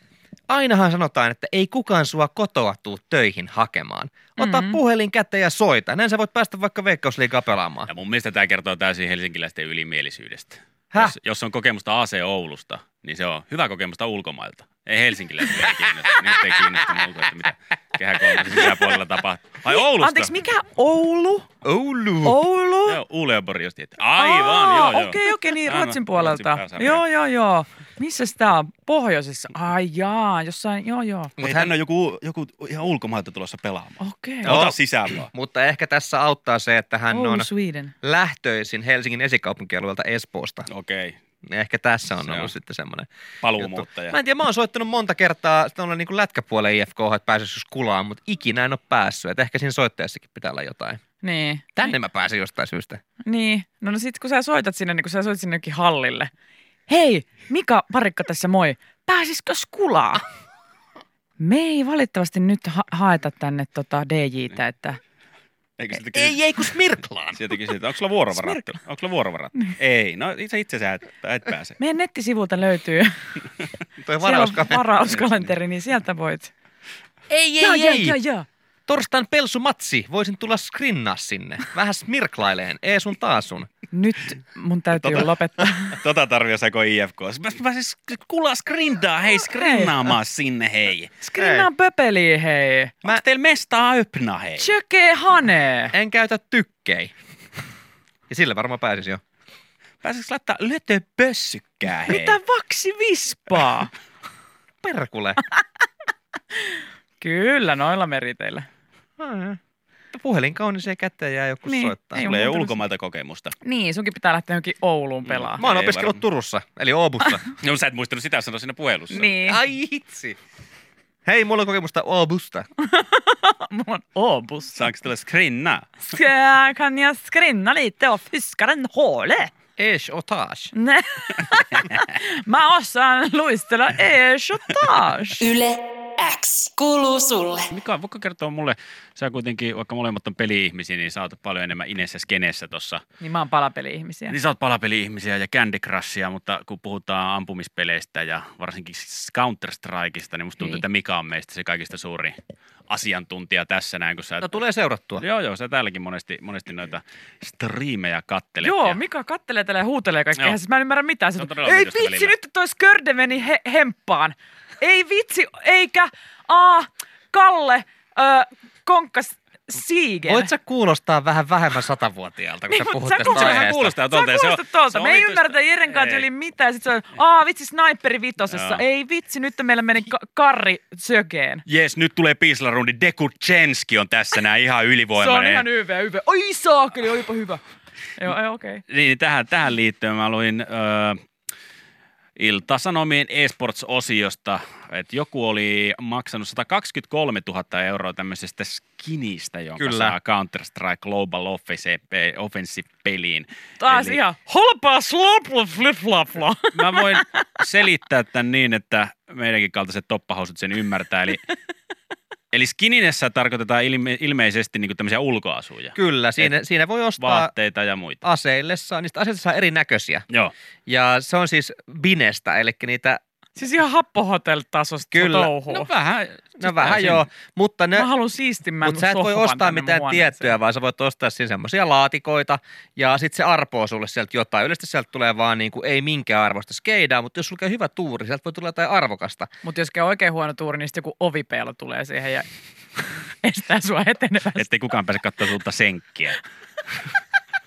ainahan sanotaan, että ei kukaan sua kotoa tuu töihin hakemaan. Ota Mhm. mm-hmm. puhelin käteen ja soita. Näin sä voit päästä vaikka Veikkausliigaa pelaamaan. Ja mun mielestä tämä kertoo täysin helsinkiläisten ylimielisyydestä. Häh? Jos, jos, on kokemusta AC Oulusta, niin se on hyvä kokemusta ulkomailta. Ei helsinkiläisiä ei kiinnosta. Niistä ei kiinnosta muuta, että mitä kehä kolmosen sisäpuolella tapahtuu. Ai Oulusta? Anteeksi, mikä Oulu? Oh. Oulu! Oulu? Joo, Uleborg just tietää. Aivan, joo, joo. Okei, okei, niin Aivan, Ruotsin puolelta. Ruotsin pääsarja. joo, joo, joo. Missä tämä on? Pohjoisessa? Ai jaa, jossain, joo, joo. Mut hän- Ei, hän on joku, joku ihan ulkomailta tulossa pelaamaan. Okei. Joo. Ota sisään vaan. Mutta ehkä tässä auttaa se, että hän Oulu, on Sweden. lähtöisin Helsingin esikaupunkialueelta Espoosta. Okei. Ja Ehkä tässä on No. Se ollut on. sitten semmoinen paluumuuttaja. Mä en tiedä, mä oon soittanut monta kertaa tuonne niin lätkäpuolen IFK, että pääsis joskus kulaan, mutta ikinä en ole päässyt. Et ehkä siinä soittajassakin pitää olla jotain. Niin. Tänne mä pääsin jostain syystä. Niin, no, no sit kun sä soitat sinne, niin kun sä soit sinnekin hallille. Hei, Mika Parikka tässä moi. Pääsisikö skulaa? Me ei valitettavasti nyt ha- haeta tänne tota DJtä, että Eikö siltä kysy- Ei, ei kun Smirklaan. Sieltä kysytään, onko sulla vuorovaratti? Onko sulla vuorovaratti? Ei, no itse itse sä et, et pääse. meidän nettisivuilta löytyy Toi Siellä on varauskamera. varauskalenteri, niin sieltä voit. Ei, ei, Jaa, jaa, ei. jaa, jaa. Torstain pelsumatsi. Voisin tulla skrinnaa sinne. Vähän smirklaileen. Ei sun taas sun. Nyt mun täytyy Tota- lopettaa. Tota tarvii saiko IFK. Mä, mä siis kuulla skrindaa, hei skrinnaamaan sinne, hei. Skrinnaan pöpeliä, hei. Mä... Onks teillä mestaa öppna, hei? Tjökee hane. En käytä tykkei. Ja sillä varmaan pääsis jo. Pääsitkö laittaa lötö pössykkää, hei? Mitä vaksi vispaa? Perkule. Kyllä, noilla meriteillä. Puhelin kauniseen käteen ja joku Niin, soittaa. ei Mulla ei ole muuta ulkomailta kokemusta. Niin, sunkin pitää lähteä johonkin Mm. Ouluun pelaamaan. Mä oon Ei opiskellut varmaan. Turussa, eli Oobussa. No sä et muistanut sitä sanoa siinä puhelussa. Niin, Ai hitsi. Hei, mulla on kokemusta Oobusta. mulla on Åbus. Saanko tulla skrinnaa? Ska- Kan jag skrinna lite och fiska en håle? Esh otage. Nej. Mä osaan luistella e-shotage. Yle X kuuluu sulle. Mika, voitko kertoa mulle, sä kuitenkin, vaikka molemmat on peli-ihmisiä, niin sä oot paljon enemmän Inessä skenessä tossa. Niin mä oon palapeli-ihmisiä. Niin sä oot palapeli-ihmisiä ja Candy Crushia, mutta kun puhutaan ampumispeleistä ja varsinkin siis Counter-Strikeista, niin musta tuntuu, Niin. että Mika on meistä se kaikista suuri asiantuntija tässä näin, kun sä... No tulee seurattua. Joo, joo, sä täälläkin monesti, monesti noita striimejä kattelet. Joo, ja... Mika kattelee tällä ja huutelee kaikkea. Joo. Eihän siis mä en ymmärrä mitään. Se on Sitä. todella Ei mielenkiintoista vitsi, välillä. nyt toi skörde meni he- hemppaan. Ei vitsi, eikä. A, Kalle, ö, konkkas Siigen. Voit sä kuulostaa vähän vähemmän satavuotiaalta, kun sä Niin, mut puhut sä tästä kuulostat- Vähän aiheesta. kuulostaa Sä tuolta. ja se on- kuulostat tuolta. se on Me ei omituista. ymmärretä Jerenkaan Ei. tyyli mitään. Sitten se on, aa vitsi, sniperi vitosessa. Joo. Ei vitsi, nyt meillä meni ka- karri sökeen. Jes, nyt tulee piislarundi. Dekutsenski on tässä näin ihan Se ylivoimainen. on ihan hyvä, hyvä. Oi saakeli, olipa hyvä. Joo, ei, okei. Okay. Niin, tähän, tähän liittyen mä luin öö, Ilta-Sanomien eSports-osiosta, että joku oli maksanut 123 000 euroa tämmöisestä skinistä, jonka Kyllä. Kyllä. saa Counter-Strike Global Offensive, eh, Offensive-peliin. Taas Eli- ihan holpaa slopla flip-flapla. Mä voin selittää tämän niin, että meidänkin kaltaiset toppahousut sen ymmärtää. Eli, eli skininessä tarkoitetaan ilme, ilmeisesti niin tämmöisiä ulkoasuja, Kyllä, siinä, siinä voi ostaa vaatteita ja muita. aseille. Saa, niistä aseista saa erinäköisiä. Joo. Ja se on siis binestä, eli niitä, Siis ihan happohotel-tasosta Kyllä. touhua. No vähän. no vähän joo, mutta ne, Mä haluan siistimmän Mutta sä et voi sohvan ostaa tänne mun mitään huoneeseen. tiettyä, vaan sä voit ostaa siinä semmoisia laatikoita ja sitten se arpoo sulle sieltä jotain. Yleensä sieltä tulee vaan niinku, ei minkään arvosta skeidaa, mutta jos sulla käy hyvä tuuri, sieltä voi tulla jotain arvokasta. Mutta jos käy oikein huono tuuri, niin sit joku ovipeilo tulee siihen ja estää sua etenevästä. Ettei kukaan pääse katsoa sulta senkkiä.